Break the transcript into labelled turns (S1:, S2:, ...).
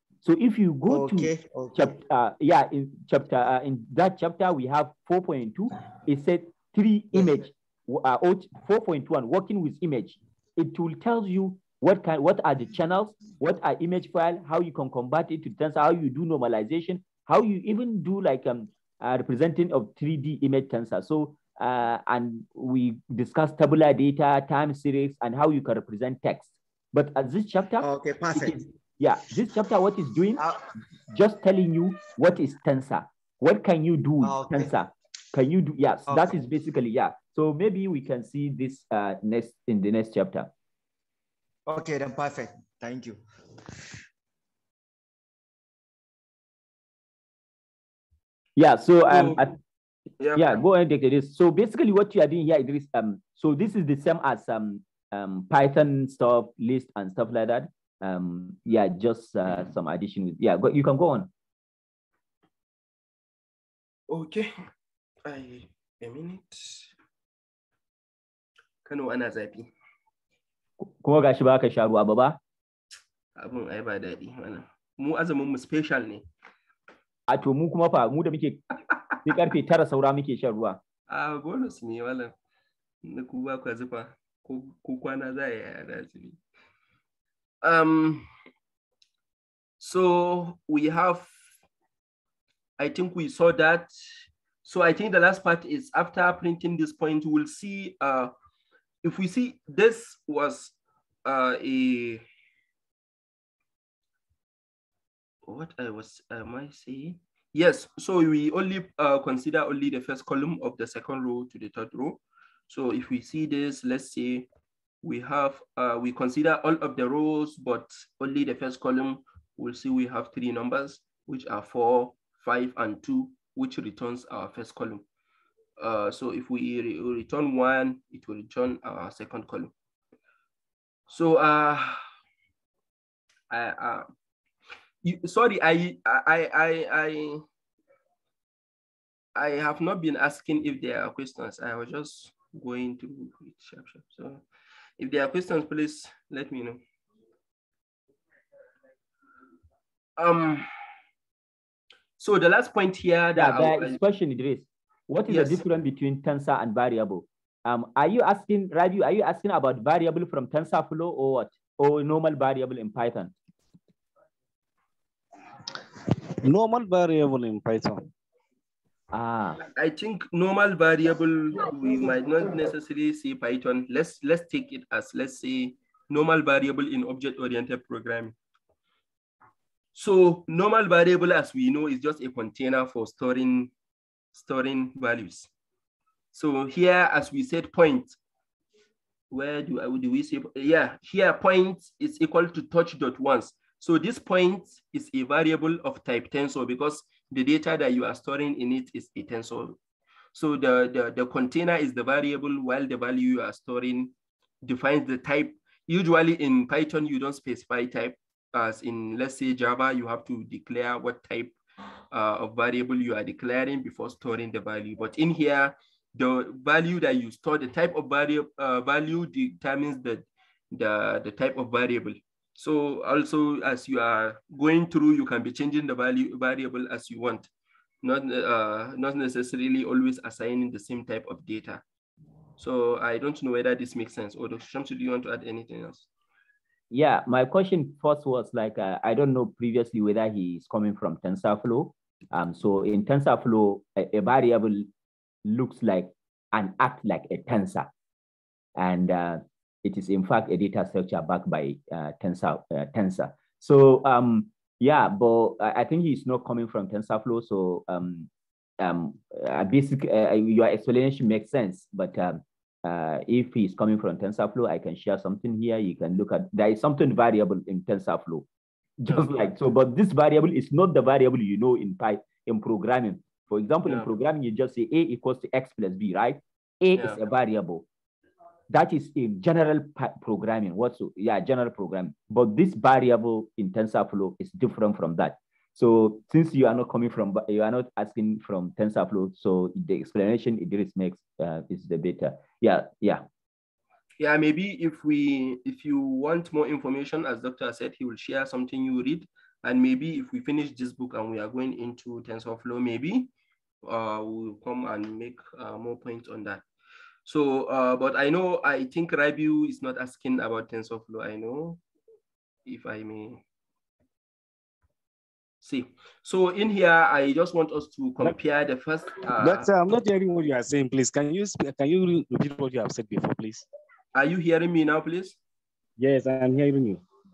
S1: So if you go to
S2: Okay. Okay.
S1: chapter uh, yeah in chapter uh, in that chapter we have 4.2 it said three
S2: Yes.
S1: image uh, or 4.1 working with image it will tell you what kind what are the channels what are image file how you can convert it to tensor how you do normalization how you even do like um uh, representing of 3d image tensor so uh, and we discussed tabular data time series and how you can represent text but at this chapter
S2: Okay.
S1: it
S2: Perfect.
S1: is- yeah this chapter what is doing
S2: Uh,
S1: just telling you what is tensor what can you do with
S2: okay.
S1: tensor can you do yes that
S2: Okay.
S1: is basically yeah so maybe we can see this uh next in the next chapter
S2: okay. Then perfect. Thank you.
S1: yeah so um
S3: So-
S1: at-
S3: Yeah.
S1: yeah go ahead Dr. Idris. so basically what you are doing here Idris, um so this is the same as um um python stuff list and stuff like that um yeah just uh, some addition with yeah go, you can go on
S3: Okay. I a minute. Kano ana zafi.
S1: kuma gashi ba ka sha ruwa ba ba
S3: Abun ai ba daɗi wannan. Mu azumin mu special ne.
S1: a to mu kuma fa mu da muke sai ƙarfe tara saura muke shan ruwa
S3: A bonus ne wannan. Na ku ba kwa zufa ko kwana za a yi a. Um so we have I think we saw that. So I think the last part is after printing this point, we'll see uh if we see this was uh, a what I was am I saying? Yes, so we only uh, consider only the first column of the second row to the third row. So if we see this, let's say we have uh, we consider all of the rows, but only the first column. We'll see we have three numbers, which are four, five, and two, which returns our first column. Uh, so if we re- return one, it will return our second column. So uh, I, uh, you, sorry, I, I, I, I, I have not been asking if there are questions. I was just going to it. So if there are questions, please let me know. Um, so the last point here that
S1: Yeah,
S3: I-
S1: there is question, Idris. What is
S3: Yes.
S1: the difference between tensor and variable? Um, are you asking, Ravi, are you asking about variable from TensorFlow or what? Or normal variable in Python?
S4: Normal variable in Python.
S1: Ah,
S3: I think normal variable, we might not necessarily say Python. Let's let's take it as let's say normal variable in object-oriented programming. So normal variable, as we know, is just a container for storing, storing values. So here, as we said, point, where do, I, do we say, yeah, here point is equal to torch dot once. So this point is a variable of type tensor because the data that you are storing in it is a tensor. So the, the, the container is the variable while the value you are storing defines the type. Usually in Python, you don't specify type as in, let's say Java, you have to declare what type uh, of variable you are declaring before storing the value. But in here, the value that you store, the type of value, uh, value determines the, the, the type of variable. So also as you are going through, you can be changing the value variable as you want, not, uh, not necessarily always assigning the same type of data. So I don't know whether this makes sense. Or Dr. Shamsu, do you want to add anything else?
S1: Yeah, my question first was like, uh, I don't know previously whether he's coming from TensorFlow. Um, so in TensorFlow, a, a variable looks like and act like a tensor. And uh, it is in fact a data structure backed by uh, tensor, uh, tensor. So um, yeah, but I think he's not coming from TensorFlow. So um, um, uh, basically, uh, your explanation makes sense. But um, uh, if he's coming from TensorFlow, I can share something here. You can look at there is something variable in TensorFlow, just like so. But this variable is not the variable you know in Python in programming. For example, yeah. in programming, you just say a equals to x plus b, right? A yeah. is a variable. That is in general programming. What's yeah, general programming. But this variable in TensorFlow is different from that. So since you are not coming from, you are not asking from TensorFlow, so the explanation Idris makes uh, is the better. Yeah, yeah.
S3: Yeah, maybe if we, if you want more information, as Doctor said, he will share something you read. And maybe if we finish this book and we are going into TensorFlow, maybe uh, we'll come and make uh, more points on that. So, uh, but I know, I think Rabiu is not asking about TensorFlow, I know, if I may see. So in here, I just want us to compare the first.
S4: Uh, but uh, I'm not hearing what you are saying, please. Can you can you repeat what you have said before, please?
S3: Are you hearing me now, please?
S4: Yes, I'm hearing you.